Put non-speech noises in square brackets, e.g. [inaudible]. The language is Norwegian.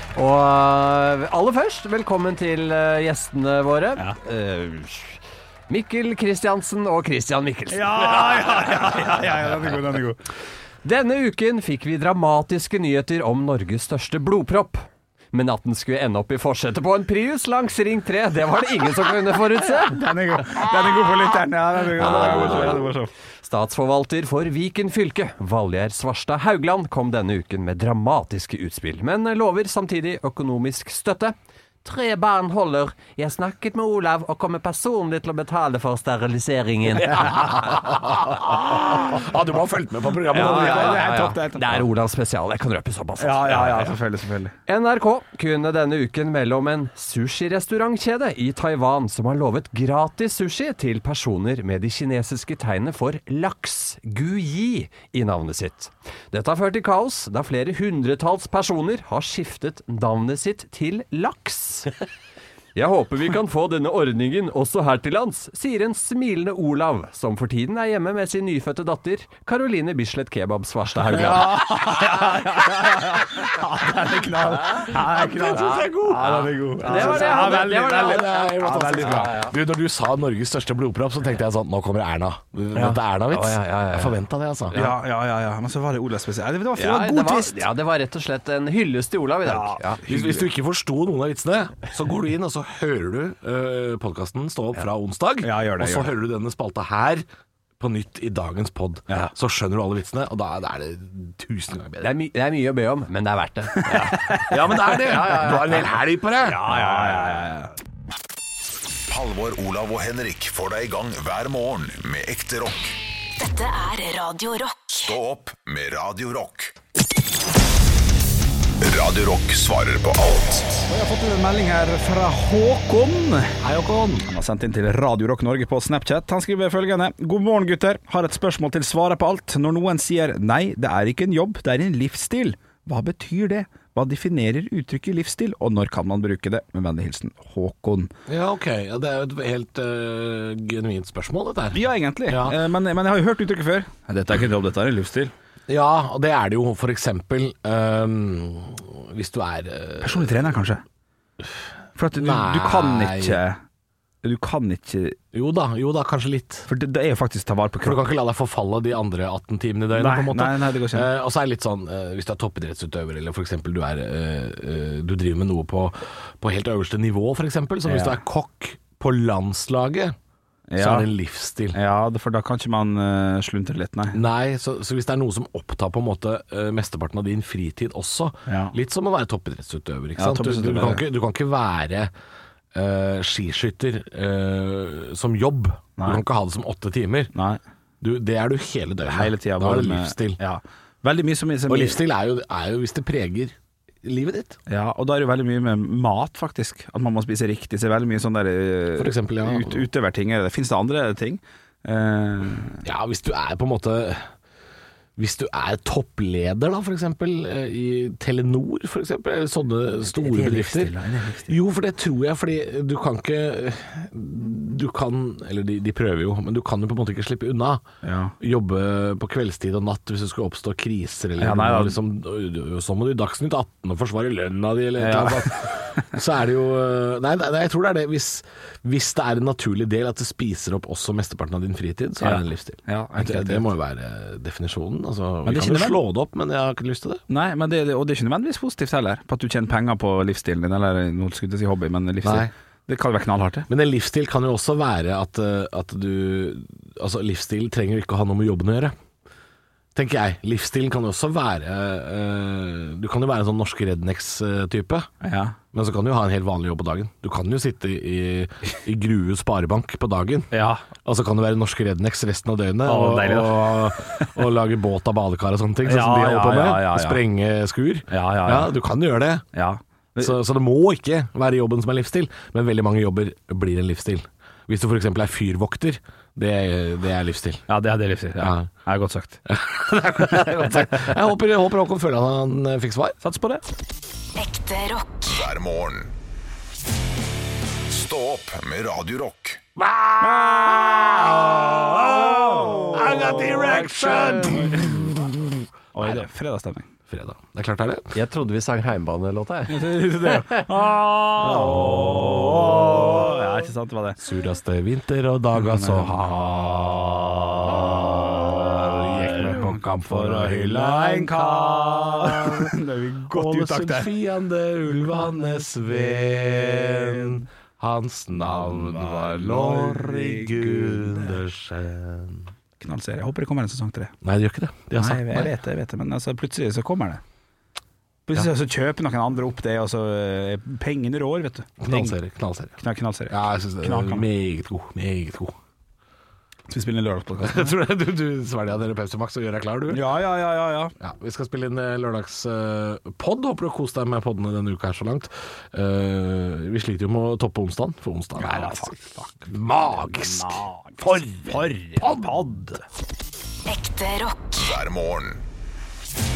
Og eh, aller først, velkommen til eh, gjestene våre. Eh, Mikkel Kristiansen og Christian Mikkelsen. den er god, den er god. Denne uken fikk vi dramatiske nyheter om Norges største blodpropp. men at den skulle ende opp i forsetet på en Prius langs Ring 3, det var det ingen som kunne forutse. Den er god, den er god for lytteren. Ja, den er god. Den er morsom, den er morsom. Statsforvalter for Viken fylke, Valgjerd Svarstad Haugland, kom denne uken med dramatiske utspill, men lover samtidig økonomisk støtte. Tre barn holder. Jeg snakket med Olav og kommer personlig til å betale for steriliseringen. Ja, Ah, du må ha fulgt med på programmet. Ja, da. ja, ja, ja, det er topp, det ja. er topp. Det er Olavs spesial. Jeg kan røpe såpass. Ja, ja, ja, selvfølgelig, selvfølgelig. NRK kunne denne uken melde om en sushirestaurantkjede i Taiwan som har lovet gratis sushi til personer med de kinesiske tegnene for laks, guyi, i navnet sitt. Dette har ført til kaos, da flere hundretalls personer har skiftet navnet sitt til laks. Jeg håper vi kan få denne ordningen også her til lands, sier en smilende Olav, som for tiden er hjemme med sin nyfødte datter, Caroline Bislett Kebab Svarstad Haugland. Det er knall. Ja, det er knall. Ja, den er god. Det var det jeg hadde, det var det jeg hadde. Ja, det var Ja, fantastisk. veldig bra. Du, når du sa Norges største blodpropp, så tenkte jeg sånn Nå kommer Erna. Dette er Erna-vits. Ja, ja, ja, ja, ja. Jeg forventa det, altså. Ja, ja, ja, ja. Men så var det Ola spesielt. Det var, det Ja, var det god var, twist. ja, det var rett og slett en hyllest til Olav i dag. Ja. Hvis, hvis du ikke forsto noen av vitsene, så går du inn og så hører du uh, podkasten stå opp fra onsdag. Ja, gjør det, og så gjør det. hører du denne spalta her på nytt i dagens pod. Ja. Så skjønner du alle vitsene, og da er det tusen ganger Det, bedre. er my, det er mye å be om, men det er [laughs] verdt det. [laughs] Ja, men det er det! Du har en hel helg på deg! Halvor, Olav og Henrik får deg i gang hver morgen med ekte rock. Dette er Radio Rock. Stå opp med Radio Rock. Radio Rock svarer på alt. Og Jeg har fått en melding her fra Håkon. Hei, Håkon. Han har sendt inn til Radio Rock Norge på Snapchat. Han skriver følgende. God morgen, gutter. Har et spørsmål til svaret på alt. Når noen sier nei, det er ikke en jobb, det er en livsstil. Hva betyr det? Hva definerer uttrykket livsstil, og når kan man bruke det? Med vennlig hilsen Håkon. Ja, ok. Ja, det er jo et helt eh, genuint spørsmål, dette her. Ja, egentlig. Ja. Eh, Men, men jeg har jo hørt uttrykket før. Dette er ikke en jobb, dette er en livsstil. Ja, og det er det jo for eksempel eh, hvis du er eh, Personlig trener, kanskje. For at du, du kan Nei. ikke Du kan ikke Jo da, jo da, kanskje litt. For det, det er jo faktisk ta vare på For du kroppen. kan ikke la deg forfalle de andre 18 timene i døgnet, Nei, på en måte. nei, nei, det går ikke. Eh, og så er det litt sånn, eh, hvis du er toppidrettsutøver, eller f.eks. Du, er, eh, eh, du driver med noe på, på helt øverste nivå, f.eks. Som hvis Ja. du er kokk på landslaget, Eh, så Ja. er det en livsstil. Ja, det- for da kan ikke man eh, sluntre litt, nei. Nei, så, så hvis det er noe som opptar på en måte eh, mesteparten av din fritid også, Ja. litt som å være toppidrettsutøver, ikke Ja, sant? Du, du, toppidrettsutøver, kan ja. ikke, du kan ikke være eh, skiskytter eh, som jobb. Nei. Du kan ikke ha det som åtte timer. Nei, Du, det er du hele døgnet. Hele tida. da bare er det med- livsstil. Ja. Veldig mye som, som Og livsstil er jo, er jo hvis det preger livet ditt. Ja, og da er det jo veldig mye med mat, faktisk. At man må spise riktig. Så det er veldig mye sånn der eh, For eksempel, ja. ut, utøverting. er det. Finnes det andre ting? Eh, Ja, hvis du er på en måte Hvis du er toppleder, da, for eksempel, eh, i Telenor, for eksempel, eller sånne store bedrifter. Jo, for det tror jeg, fordi du kan ikke Du kan, eller de, de prøver jo, men du kan jo på en måte ikke slippe unna. ja. Jobbe på kveldstid og natt hvis det skulle oppstå kriser, eller Ja, nei, da- liksom, så må du i Dagsnytt 18 og forsvare lønna di, eller et eller annet. sånt. Så er det jo eh, Nei, nei, nei, jeg tror det er det. Hvis, hvis det er en naturlig del at det spiser opp også mesteparten av din fritid, så er Ja. det en livsstil. Ja, helt det, rett, det helt. må jo være definisjonen. Altså, det vi kjenner kan jo vel- slå det opp, men jeg har ikke lyst til det. Nei, men det, det- og det er ikke nødvendigvis positivt heller. På at du tjener penger på livsstilen din, eller nå skulle jeg si hobby, men livsstil. Nei. Det kan jo være knallhardt, det. Men en livsstil kan jo også være at, eh, at du Altså, livsstil trenger jo ikke å ha noe med jobben å gjøre. Tenker jeg. Livsstilen kan jo også være eh, Du kan jo være en sånn norske rednecks-type. Ja. Men så kan du jo ha en helt vanlig jobb på dagen. Du kan jo sitte i, i Grue sparebank på [laughs] dagen. Ja. Og så kan du være norsk rednex resten av døgnet Å, og, deilig, og, og lage båt av badekar og sånne [laughs] ting. Sånn Ja, som de holder ja, på med. ja, ja, ja. Sprenge skur. Ja, ja, ja. Du kan gjøre det. ja. Så, så det må ikke være jobben som er livsstil, men veldig mange jobber blir en livsstil. Hvis du f.eks. er fyrvokter, det, det er livsstil. Ja, det hadde jeg livsstil. Ja. Ja. Det er godt sagt. Jeg håper, jeg håper Håkon føler at han eh, fikk svar. Sats på det. Ekte rock. Hver morgen. Stå opp med Radio Rock. Oi, det er fredagsstemning. Fredag. Det er klart det er det. Jeg trodde vi sang heimebanelåta, jeg. Ja, ikke sant, det var det. Sureste vinter og dager så har Gikk med på kamp for å hylle en kar. [laughs] Det er vi godt i utakt der. fiende, ulvenes venn. Hans navn var Lorry Gundersen. Knallserie. Jeg håper det kommer en sesong tre. Nei, det gjør ikke det. De har Nei, sagt jeg, nei. vet det, jeg vet det, men altså, plutselig så kommer det. Plutselig så kjøper noen andre opp det, og så eh, Pengene rår, vet du. Knallserie. knallserie. Knall, knallserie. Ja, jeg syns det er Knakende. meget god. Meget god. Skal vi spille en lørdagspodkast? [laughs] Jeg tror det, du, du svelger dere Pepsi Max og gjør deg klar, du. Ja, ja, ja, ja, ja. Ja, vi skal spille inn eh, lørdagspod. Håper du har kost deg med poddene denne uka her så langt. Eh, vi sliter jo med å toppe onsdagen, for onsdagen er altså magisk. For en podd! Ekte rock. hver morgen.